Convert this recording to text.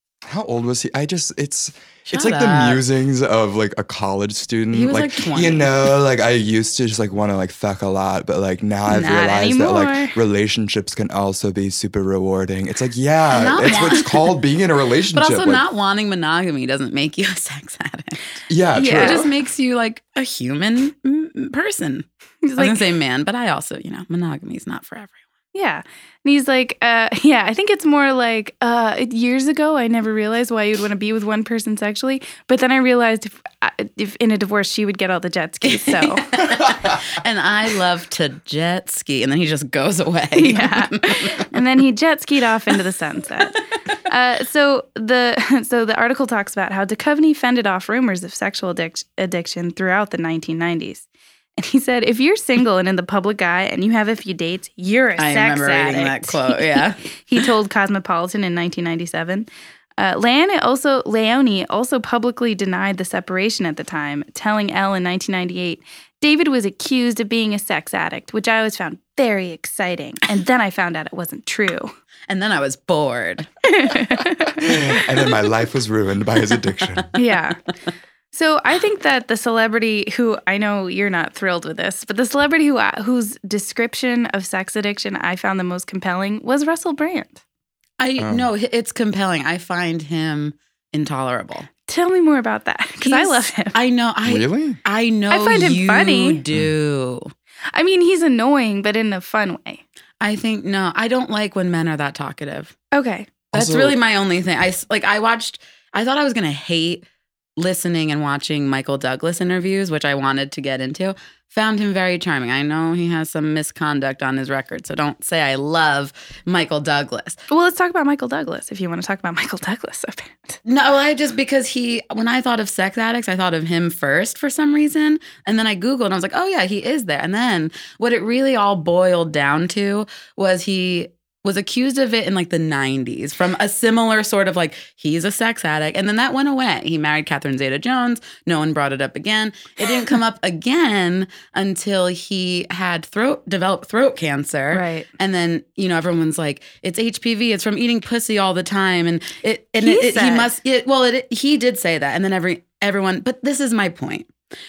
How old was he? I just it's it's Shut like up. the musings of like a college student. He was, like, 20. you know, like I used to just like want to like fuck a lot, but like now I've Not realized that like anymore. relationships can also be super rewarding. It's like yeah, Not it's what's one. called being in a But relationship. also, like- not wanting monogamy doesn't make you a sex addict. yeah, Yeah. It true. just makes you like a human mm, person. He's I was like, gonna say man, but I also, you know, monogamy is not for everyone. Yeah. And he's like, uh, yeah, I think it's more like uh, it- years ago, I never realized why you'd want to be with one person sexually. But then I realized if, I- if in a divorce, she would get all the jet skis. So, and I love to jet ski, and then he just goes away. yeah. And then he jet skied off into the sunset. Uh, so the so the article talks about how Duchovny fended off rumors of sexual addic- addiction throughout the 1990s. And he said, if you're single and in the public eye and you have a few dates, you're a I sex remember addict. reading that quote. Yeah. he told Cosmopolitan in 1997. Uh, Leone also Leone also publicly denied the separation at the time, telling Elle in 1998, "David was accused of being a sex addict, which I always found very exciting, and then I found out it wasn't true." and then I was bored. and then my life was ruined by his addiction. yeah. So I think that the celebrity who I know you're not thrilled with this, but the celebrity who I, whose description of sex addiction I found the most compelling was Russell Brand. I Oh. no, h- it's compelling. I find him intolerable Tell me more about that because I He's- love him. I know. I really? Hmm. I know. I find him you funny. Do I mean, he's annoying, but in a fun way. I think no? I don't like when men are that talkative. Okay. That's Also- really my only thing. I s- like I watched I thought I was going to hate listening and watching Michael Douglas interviews, which I wanted to get into. Found him very charming. I know he has some misconduct on his record, so don't say I love Michael Douglas. Well, let's talk about Michael Douglas if you want to talk about Michael Douglas so bad. No, I just because he when I thought of sex addicts, I thought of him first for some reason. And then I Googled and I was like, oh yeah, he is there. And then what it really all boiled down to was he was accused of it in like the 90s from a similar sort of like he's a sex addict and then that went away he married catherine zeta jones no one brought it up again it didn't come up again until he had throat developed throat cancer Right. and then you know everyone's like, it's HPV. It's from eating pussy all the time, and it and He it, it- he said. must. It, well, it, he did say that, and then every everyone. But this is my point.